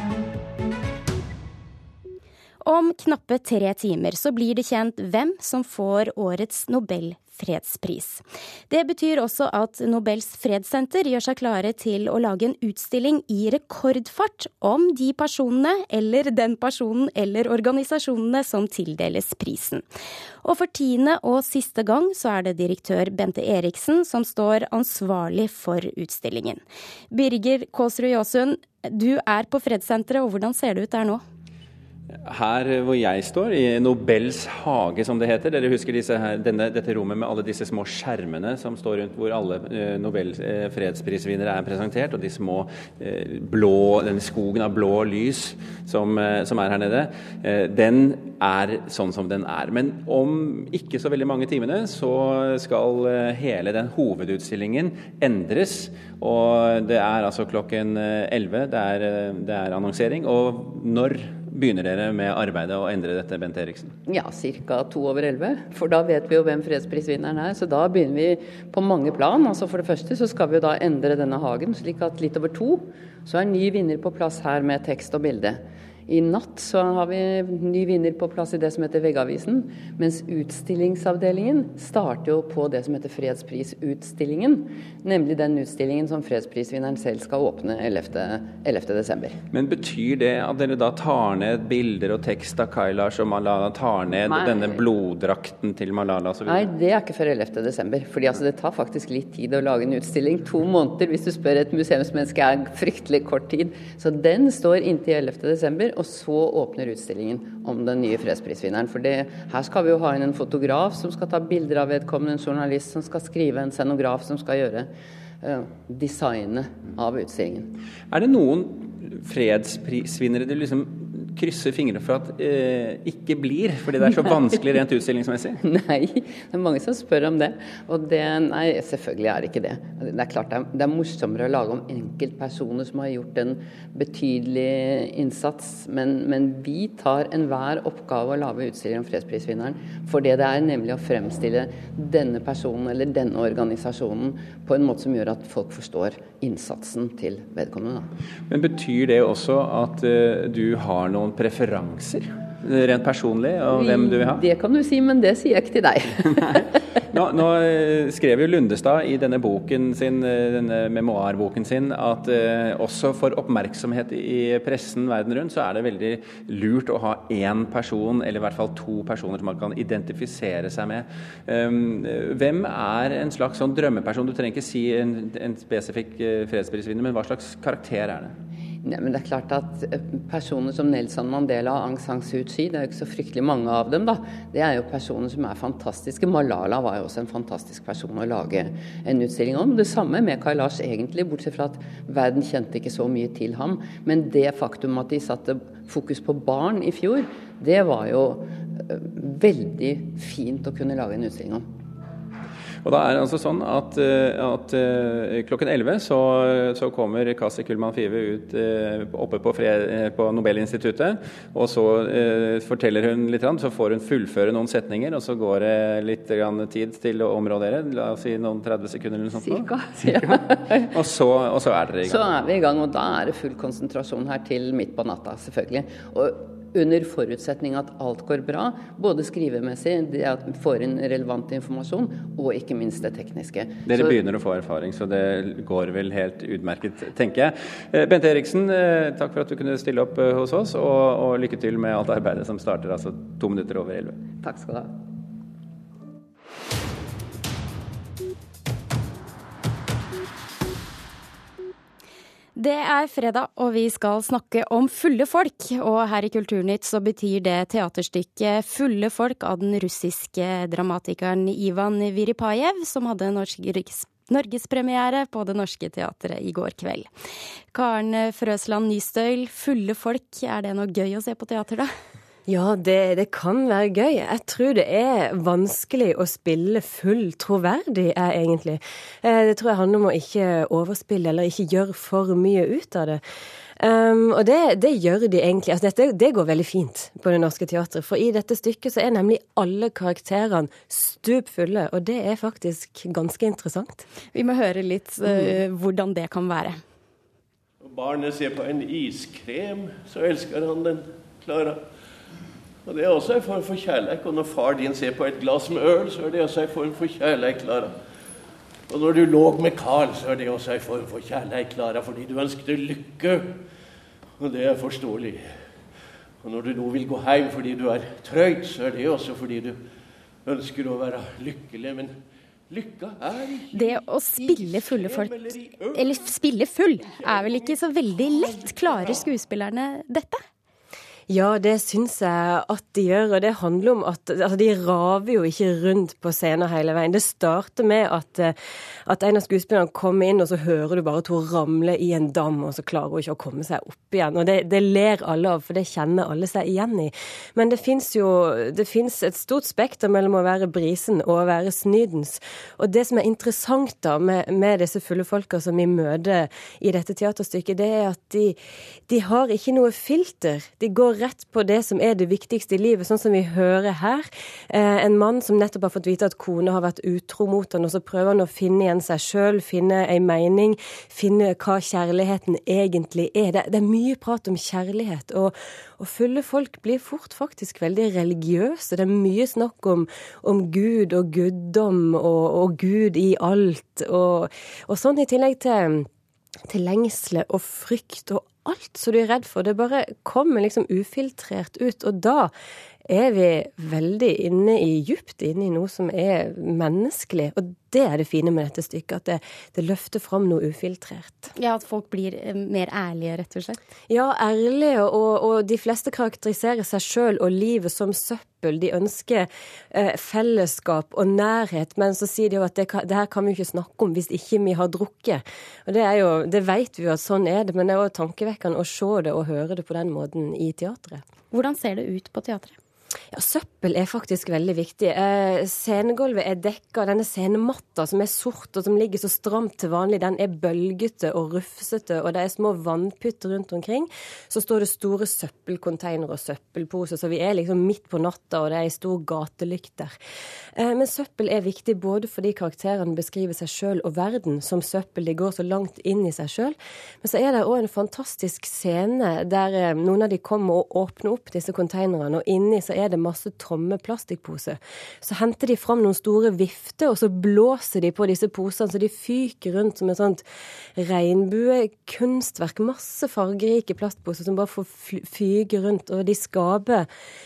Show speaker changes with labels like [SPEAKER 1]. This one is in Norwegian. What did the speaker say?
[SPEAKER 1] Om knappe tre timer så blir det kjent hvem som får årets Nobel fredspris. Det betyr også at Nobels fredssenter gjør seg klare til å lage en utstilling i rekordfart om de personene eller den personen eller organisasjonene som tildeles prisen. Og for tiende og siste gang så er det direktør Bente Eriksen som står ansvarlig for utstillingen. Birger Kåsrud Jåsund, du er på fredssenteret, og hvordan ser det ut der nå?
[SPEAKER 2] Her hvor jeg står, i Nobels hage som det heter, dere husker her, denne, dette rommet med alle disse små skjermene som står rundt hvor alle eh, Nobels eh, fredsprisvinnere er presentert, og de små eh, blå, denne skogen av blå lys som, eh, som, er her nede, eh, den er sånn som den er. Men om ikke så veldig mange timene så skal eh, hele den hovedutstillingen endres. Og det er altså klokken 11, det det er annonsering. Og når begynner dere med arbeidet å endre dette, Bent Eriksen?
[SPEAKER 3] Ja, ca. to over elleve. For da vet vi jo hvem fredsprisvinneren er. Så da begynner vi på mange plan. Altså For det første så skal vi jo da endre denne hagen, slik at litt over to så er ny vinner på plass her med tekst og bilde. I natt så har vi ny vinner på plass i det som heter Veggavisen. Mens utstillingsavdelingen starter jo på det som heter Fredsprisutstillingen. Nemlig den utstillingen som fredsprisvinneren selv skal åpne 11.12.
[SPEAKER 2] Men betyr det at dere da tar ned bilder og tekst av Kailash og Malala, tar ned Nei. denne bloddrakten til Malala osv.?
[SPEAKER 3] Nei, det er ikke før 11.12. Fordi altså, det tar faktisk litt tid å lage en utstilling. To måneder, hvis du spør et museumsmenneske, er fryktelig kort tid. Så den står inntil 11.12 og så åpner utstillingen om den nye fredsprisvinneren. For det, her skal vi jo ha inn en fotograf som skal ta bilder av vedkommende, en journalist som skal skrive, en scenograf som skal gjøre uh, designet av utstillingen.
[SPEAKER 2] Er det noen fredsprisvinnere du liksom krysser fingrene for at eh, ikke blir, fordi det er så vanskelig rent utstillingsmessig?
[SPEAKER 3] Nei, det er mange som spør om det. Og det, nei, selvfølgelig er det ikke det. Det er klart det er, det er morsommere å lage om enkeltpersoner som har gjort en betydelig innsats, men, men vi tar enhver oppgave å lage utstilling om fredsprisvinneren for det det er, nemlig å fremstille denne personen eller denne organisasjonen på en måte som gjør at folk forstår innsatsen til vedkommende.
[SPEAKER 2] Men betyr det også at uh, du har noen preferanser? Rent personlig, og hvem du vil ha?
[SPEAKER 3] Det kan du si, men det sier jeg ikke til deg.
[SPEAKER 2] nå, nå, eh, skrev jo Lundestad i denne boken sin, eh, denne memoarboken sin at eh, også for oppmerksomhet i pressen verden rundt, så er det veldig lurt å ha én person, eller i hvert fall to personer som man kan identifisere seg med. Um, hvem er en slags sånn drømmeperson? Du trenger ikke si en, en spesifikk fredsprisvinner, men hva slags karakter er det?
[SPEAKER 3] Nei, men det er klart at eh, Personer som Nelson Mandela og Aung San Suu Kyi, det er jo ikke så fryktelig mange av dem, da. Det er jo personer som er fantastiske. Malala var jo også en fantastisk person å lage en utstilling om. Det samme med Kailash, egentlig, bortsett fra at verden kjente ikke så mye til ham. Men det faktum at de satte fokus på barn i fjor, det var jo eh, veldig fint å kunne lage en utstilling om.
[SPEAKER 2] Og da er det altså sånn at, eh, at uh, klokken 11 så, så kommer Kasi Kullmann Five ut uh, oppe på, fred, på, Nobelinstituttet. Og så forteller hun litt, så får hun fullføre noen setninger, og så går det litt tid til å områdere. La oss si noen 30 sekunder eller noe sånt.
[SPEAKER 3] Cirka. Cirka.
[SPEAKER 2] og, så, og, så, er dere i gang.
[SPEAKER 3] Så er vi i gang, og da er det full konsentrasjon her til midt på natta, selvfølgelig. Og under forutsetning at alt går bra, både skrivemessig, det at vi får inn relevant informasjon, og ikke minst det tekniske.
[SPEAKER 2] Dere så, begynner å få erfaring, så det går vel helt utmerket, tenker jeg. Eh, Bente Eriksen, eh, takk for at du kunne stille opp eh, hos oss, og, og lykke til med alt arbeidet som starter altså to minutter over elleve.
[SPEAKER 3] Takk skal du ha.
[SPEAKER 1] Det er fredag, og vi skal snakke om fulle folk. Og her i Kulturnytt så betyr det teaterstykket 'Fulle folk' av den russiske dramatikeren Ivan Viripajev, som hadde norgespremiere på Det Norske Teatret i går kveld. Karen Frøsland Nystøyl, 'Fulle folk', er det noe gøy å se på teater, da?
[SPEAKER 4] Ja, det, det, kan være gøy. Jeg tror det er vanskelig å spille full troverdig, jeg egentlig. Eh, det tror jeg handler om å ikke overspille eller ikke gjøre for mye ut av det. Um, og det, det, gjør de egentlig. Altså dette, det går veldig fint på Det Norske Teatret. For i dette stykket så er nemlig alle karakterene stup fulle, og det er faktisk ganske interessant.
[SPEAKER 1] Vi må høre litt uh, hvordan det kan være.
[SPEAKER 5] Når barnet ser på en iskrem, så elsker han den. Klara. Og Det er også en form for kjærleik. Og når far din ser på et glass med øl, så er det også en form for kjærleik, Klara. Og når du lå med Carl, så er det også en form for kjærleik, Klara, fordi du ønsket lykke. Og det er forståelig. Og når du nå vil gå hjem fordi du er trøyt, så er det også fordi du ønsker å være lykkelig. Men lykka er ikke
[SPEAKER 1] Det å spille fulle folk, eller spille full, er vel ikke så veldig lett. Klarer skuespillerne dette?
[SPEAKER 4] Ja, det syns jeg at de gjør. Og det handler om at altså, de raver jo ikke rundt på scenen hele veien. Det starter med at, eh, at en av skuespillerne kommer inn, og så hører du bare at hun ramler i en dam, og så klarer hun ikke å komme seg opp igjen. Og det, det ler alle av, for det kjenner alle seg igjen i. Men det fins jo det et stort spekter mellom å være brisen og å være snydens. Og det som er interessant da med, med disse fulle folka som vi møter i dette teaterstykket, det er at de, de har ikke noe filter. De går rett på det som er det viktigste i livet, sånn som vi hører her. Eh, en mann som nettopp har fått vite at kona har vært utro mot han, og så prøver han å finne igjen seg sjøl, finne ei mening, finne hva kjærligheten egentlig er. Det, det er mye prat om kjærlighet, og, og, fulle folk blir fort faktisk veldig religiøse. Det er mye snakk om, om Gud og guddom og, og Gud i alt, og, og sånn i tillegg til til lengsler og frykt og alt som du er redd for. Det bare kommer liksom ufiltrert ut. Og da er vi veldig inne i, djupt inne i noe som er menneskelig. Og det er det fine med dette stykket, at det, det løfter fram noe ufiltrert.
[SPEAKER 1] Ja, At folk blir eh, mer ærlige, rett og slett?
[SPEAKER 4] Ja, ærlige. Og, og de fleste karakteriserer seg sjøl og livet som søppel. De ønsker eh, fellesskap og nærhet, men så sier de jo at det, det, her kan vi jo ikke snakke om hvis ikke vi har drukket. Og det er jo, det vet vi jo at sånn er det, men det er jo tankevekkende å se det og høre det på den måten i teatret.
[SPEAKER 1] Hvordan ser det ut på teatret?
[SPEAKER 4] Ja, Søppel er faktisk veldig viktig. Eh, scenegulvet er dekka. Denne scenematta som er sort og som ligger så stramt til vanlig, den er bølgete og rufsete, og det er små vannpytter rundt omkring. Så står det store søppelkonteinere og søppelposer, så vi er liksom midt på natta, og det er ei stor gatelykt der. Eh, men søppel er viktig både fordi karakterene beskriver seg sjøl og verden som søppel. De går så langt inn i seg sjøl. Men så er det òg en fantastisk scene der eh, noen av de kommer og åpner opp disse konteinerne, og inni så er det masse tomme plastikkposer. Så henter de fram noen store vifter, og så blåser de på disse posene så de fyker rundt som et sånt regnbuekunstverk. Masse fargerike plastposer som bare får fyge rundt, og de skaper